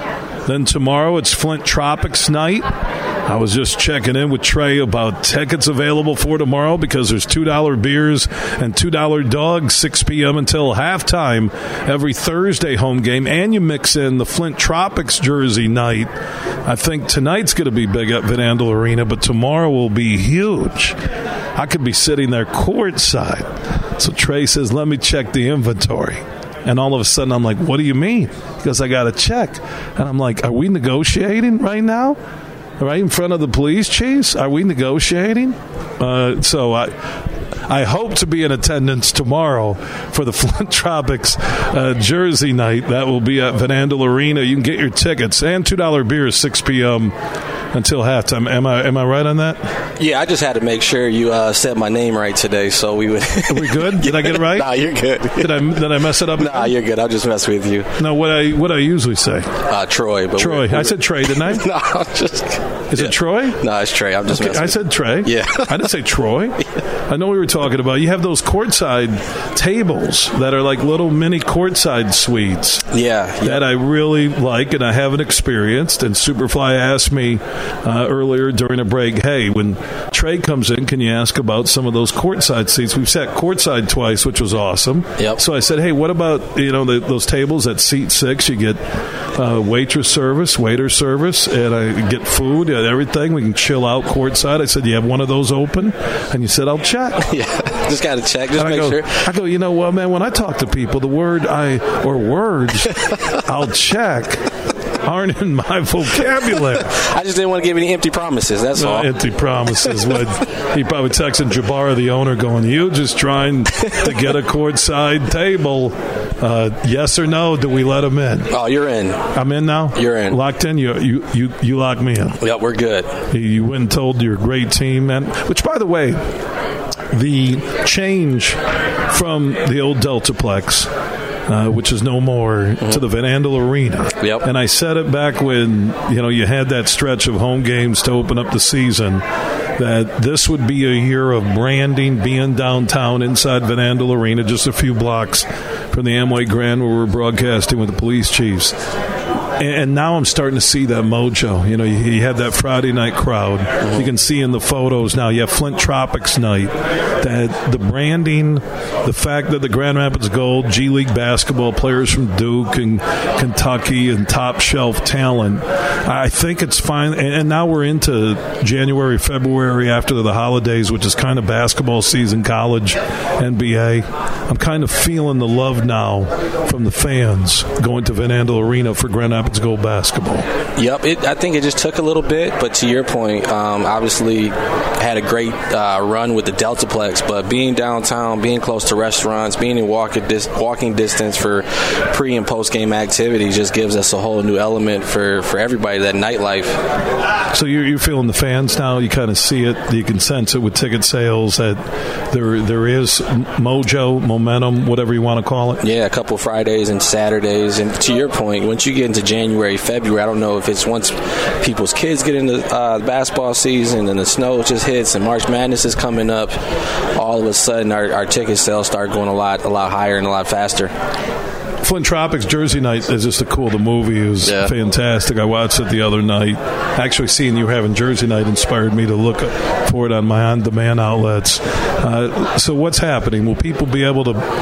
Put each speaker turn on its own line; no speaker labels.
Then tomorrow it's Flint Tropics night. I was just checking in with Trey about tickets available for tomorrow because there's $2 beers and $2 dogs 6 p.m. until halftime every Thursday home game. And you mix in the Flint Tropics jersey night. I think tonight's going to be big at Van Andel Arena, but tomorrow will be huge. I could be sitting there courtside. So Trey says, let me check the inventory. And all of a sudden, I'm like, what do you mean? Because I got to check. And I'm like, are we negotiating right now? Right in front of the police chiefs? Are we negotiating? Uh, so I. I hope to be in attendance tomorrow for the Flint Tropics uh, Jersey night. That will be at Van Andel Arena. You can get your tickets and two dollar beers six p.m. until halftime. Am I am I right on that?
Yeah, I just had to make sure you uh, said my name right today, so we would.
Are we good? Did I get it right?
nah, you're good.
Did I did I mess it up?
Nah, you're good. I'll just mess with you,
No, what I what I usually say,
uh, Troy. But
Troy. I said Trey, didn't I?
no, I'm just.
Is it Troy?
No, it's Trey. I'm just.
Okay,
messing
I
with
said Trey.
Yeah.
I didn't say Troy. I know we were talking about. You have those courtside tables that are like little mini courtside suites
you. Yeah, yeah.
that I really like and I haven't experienced. And Superfly asked me uh, earlier during a break, hey, when Trey comes in, can you ask about some of those courtside seats? We've sat courtside twice, which was awesome.
Yep.
So I said, hey, what about you know the, those tables at seat six? You get uh, waitress service, waiter service, and I get food and everything. We can chill out courtside. I said, you have one of those open, and you said, I'll check.
yeah. Just gotta check. Just
And I
make
go,
sure.
I go, you know what, man, when I talk to people, the word I or words I'll check aren't in my vocabulary.
I just didn't want to give any empty promises. That's
No
all.
empty promises. What he probably texting Jabara, the owner, going, "You just trying to get a courtside table? Uh, yes or no? Do we let him in?
oh, you're in.
I'm in now.
You're in.
Locked in. You you you you lock me in.
Yep, we're good.
You went and told your great team, and which, by the way, the change from the old Deltaplex. Uh, which is no more to the Van Andel Arena.
Yep.
And I said it back when you know you had that stretch of home games to open up the season that this would be a year of branding, being downtown inside Van Andel Arena, just a few blocks from the Amway Grand where we're broadcasting with the police chiefs. And, and now I'm starting to see that mojo. You know, you, you had that Friday night crowd. You can see in the photos now. You have Flint Tropics night. That the branding, the fact that the Grand Rapids Gold, G League basketball players from Duke and Kentucky and top shelf talent. I think it's fine. And, and now we're into January, February after the holidays, which is kind of basketball season, college, NBA. I'm kind of feeling the love now from the fans going to Van Andel Arena for Grand Rapids Gold basketball.
Yep, it, I think it just took a little bit, but to your point, um, obviously had a great uh, run with the Deltaplex. But being downtown, being close to restaurants, being in walking dis- walking distance for pre and post game activity just gives us a whole new element for, for everybody that nightlife.
So you're, you're feeling the fans now. You kind of see it. You can sense it with ticket sales that there there is mojo, momentum, whatever you want to call it.
Yeah, a couple Fridays and Saturdays. And to your point, once you get into January, February, I don't know if it's once people's kids get into uh, the basketball season and the snow just hits and March Madness is coming up, all of a sudden our, our ticket sales start going a lot, a lot higher and a lot faster.
Flint Tropics Jersey Night is just a cool. The movie is
Yeah.
fantastic. I watched it the other night. Actually, seeing you having Jersey Night inspired me to look for it on my on-demand outlets. Uh, so, what's happening? Will people be able to?